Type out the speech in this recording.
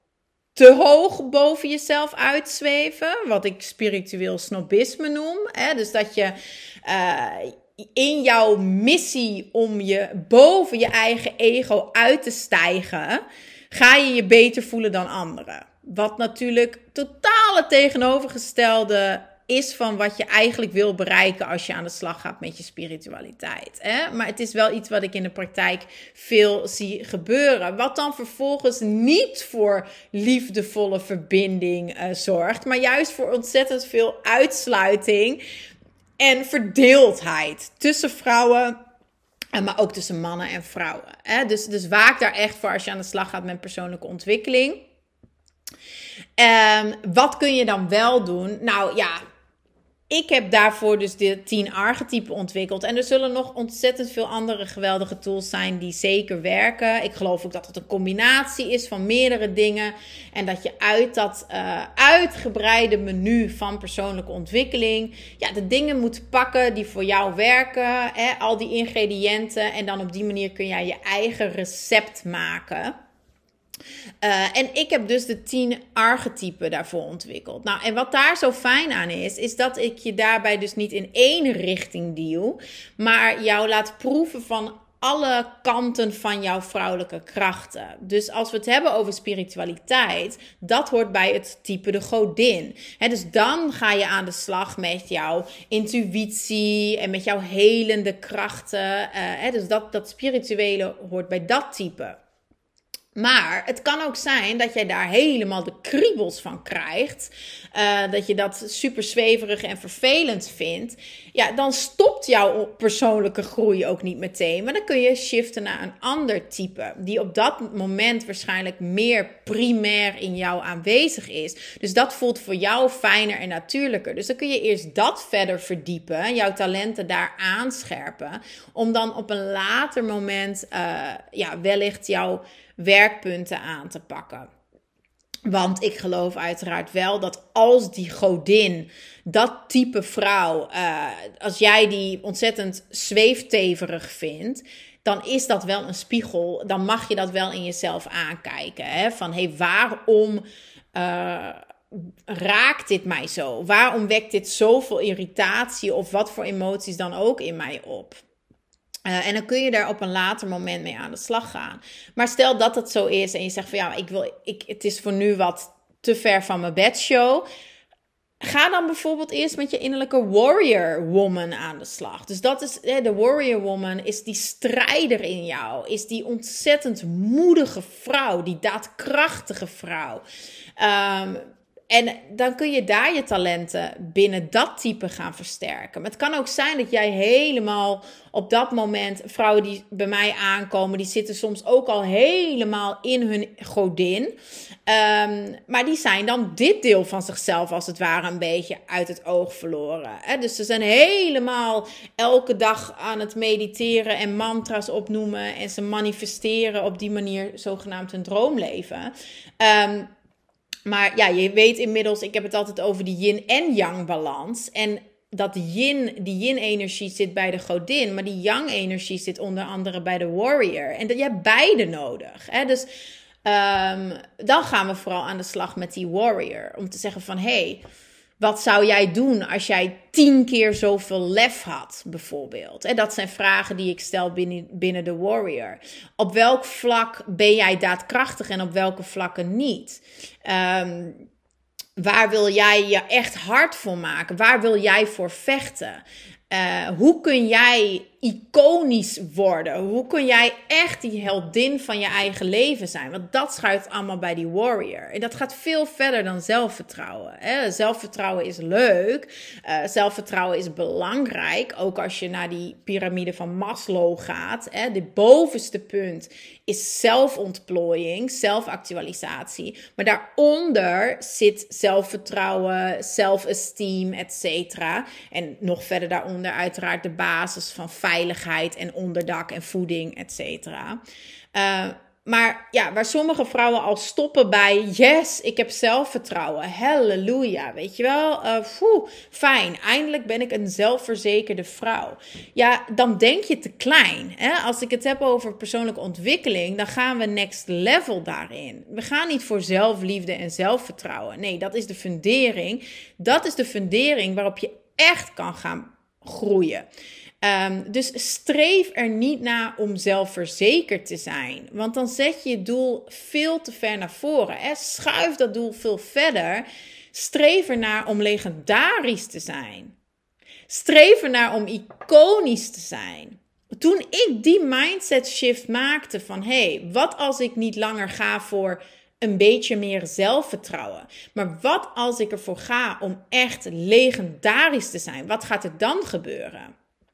te hoog boven jezelf uitzweven, wat ik spiritueel snobisme noem. Hè? Dus dat je uh, in jouw missie om je boven je eigen ego uit te stijgen, ga je je beter voelen dan anderen. Wat natuurlijk totale tegenovergestelde is van wat je eigenlijk wil bereiken als je aan de slag gaat met je spiritualiteit. Hè? Maar het is wel iets wat ik in de praktijk veel zie gebeuren. Wat dan vervolgens niet voor liefdevolle verbinding uh, zorgt, maar juist voor ontzettend veel uitsluiting en verdeeldheid tussen vrouwen. Maar ook tussen mannen en vrouwen. Hè? Dus, dus waak daar echt voor als je aan de slag gaat met persoonlijke ontwikkeling. Um, wat kun je dan wel doen? Nou ja, ik heb daarvoor dus de 10 archetypen ontwikkeld. En er zullen nog ontzettend veel andere geweldige tools zijn die zeker werken. Ik geloof ook dat het een combinatie is van meerdere dingen. En dat je uit dat uh, uitgebreide menu van persoonlijke ontwikkeling. Ja, de dingen moet pakken die voor jou werken. Hè, al die ingrediënten. En dan op die manier kun jij je eigen recept maken. Uh, en ik heb dus de tien archetypen daarvoor ontwikkeld. Nou, en wat daar zo fijn aan is, is dat ik je daarbij dus niet in één richting duw, maar jou laat proeven van alle kanten van jouw vrouwelijke krachten. Dus als we het hebben over spiritualiteit, dat hoort bij het type de godin. Dus dan ga je aan de slag met jouw intuïtie en met jouw helende krachten. Uh, dus dat, dat spirituele hoort bij dat type. Maar het kan ook zijn dat jij daar helemaal de kriebels van krijgt. Uh, dat je dat super zweverig en vervelend vindt. Ja, dan stopt jouw persoonlijke groei ook niet meteen. Maar dan kun je shiften naar een ander type. Die op dat moment waarschijnlijk meer primair in jou aanwezig is. Dus dat voelt voor jou fijner en natuurlijker. Dus dan kun je eerst dat verder verdiepen. Jouw talenten daar aanscherpen. Om dan op een later moment uh, ja, wellicht jouw werkpunten aan te pakken. Want ik geloof uiteraard wel dat als die godin, dat type vrouw, uh, als jij die ontzettend zweefteverig vindt, dan is dat wel een spiegel. Dan mag je dat wel in jezelf aankijken. Hè? Van hé, hey, waarom uh, raakt dit mij zo? Waarom wekt dit zoveel irritatie of wat voor emoties dan ook in mij op? Uh, en dan kun je daar op een later moment mee aan de slag gaan. Maar stel dat het zo is en je zegt van ja, ik wil, ik, het is voor nu wat te ver van mijn bedshow. Ga dan bijvoorbeeld eerst met je innerlijke warrior woman aan de slag. Dus dat is de warrior woman, is die strijder in jou, is die ontzettend moedige vrouw, die daadkrachtige vrouw. Um, en dan kun je daar je talenten binnen dat type gaan versterken. Maar het kan ook zijn dat jij helemaal op dat moment, vrouwen die bij mij aankomen, die zitten soms ook al helemaal in hun godin. Um, maar die zijn dan dit deel van zichzelf als het ware een beetje uit het oog verloren. Hè? Dus ze zijn helemaal elke dag aan het mediteren en mantra's opnoemen. En ze manifesteren op die manier zogenaamd hun droomleven. Um, maar ja, je weet inmiddels, ik heb het altijd over die yin en yang balans. En dat yin, die yin-energie zit bij de godin, maar die yang-energie zit onder andere bij de warrior. En dat je hebt beide nodig. Hè? Dus um, dan gaan we vooral aan de slag met die warrior. Om te zeggen van, hé, hey, Wat zou jij doen als jij tien keer zoveel lef had, bijvoorbeeld? En dat zijn vragen die ik stel binnen, binnen de Warrior. Op welk vlak ben jij daadkrachtig en op welke vlakken niet? Um, Waar wil jij je echt hard voor maken? Waar wil jij voor vechten? Uh, hoe kun jij iconisch worden? Hoe kun jij echt die heldin van je eigen leven zijn? Want dat schuift allemaal bij die warrior. En dat gaat veel verder dan zelfvertrouwen. Hè? Zelfvertrouwen is leuk. Uh, zelfvertrouwen is belangrijk. Ook als je naar die piramide van Maslow gaat. Hè? De bovenste punt is zelfontplooiing, zelfactualisatie. Maar daaronder zit zelfvertrouwen, self-esteem, et cetera. En nog verder daaronder uiteraard de basis van veiligheid en onderdak en voeding, et cetera. Uh, maar ja, waar sommige vrouwen al stoppen bij, yes, ik heb zelfvertrouwen, halleluja, weet je wel, uh, fijn, eindelijk ben ik een zelfverzekerde vrouw. Ja, dan denk je te klein. Hè? Als ik het heb over persoonlijke ontwikkeling, dan gaan we next level daarin. We gaan niet voor zelfliefde en zelfvertrouwen. Nee, dat is de fundering. Dat is de fundering waarop je echt kan gaan groeien. Um, dus streef er niet naar om zelfverzekerd te zijn. Want dan zet je je doel veel te ver naar voren. Schuif dat doel veel verder. Streef er naar om legendarisch te zijn. Streef er naar om iconisch te zijn. Toen ik die mindset shift maakte van hé, hey, wat als ik niet langer ga voor een beetje meer zelfvertrouwen. Maar wat als ik ervoor ga om echt legendarisch te zijn? Wat gaat er dan gebeuren?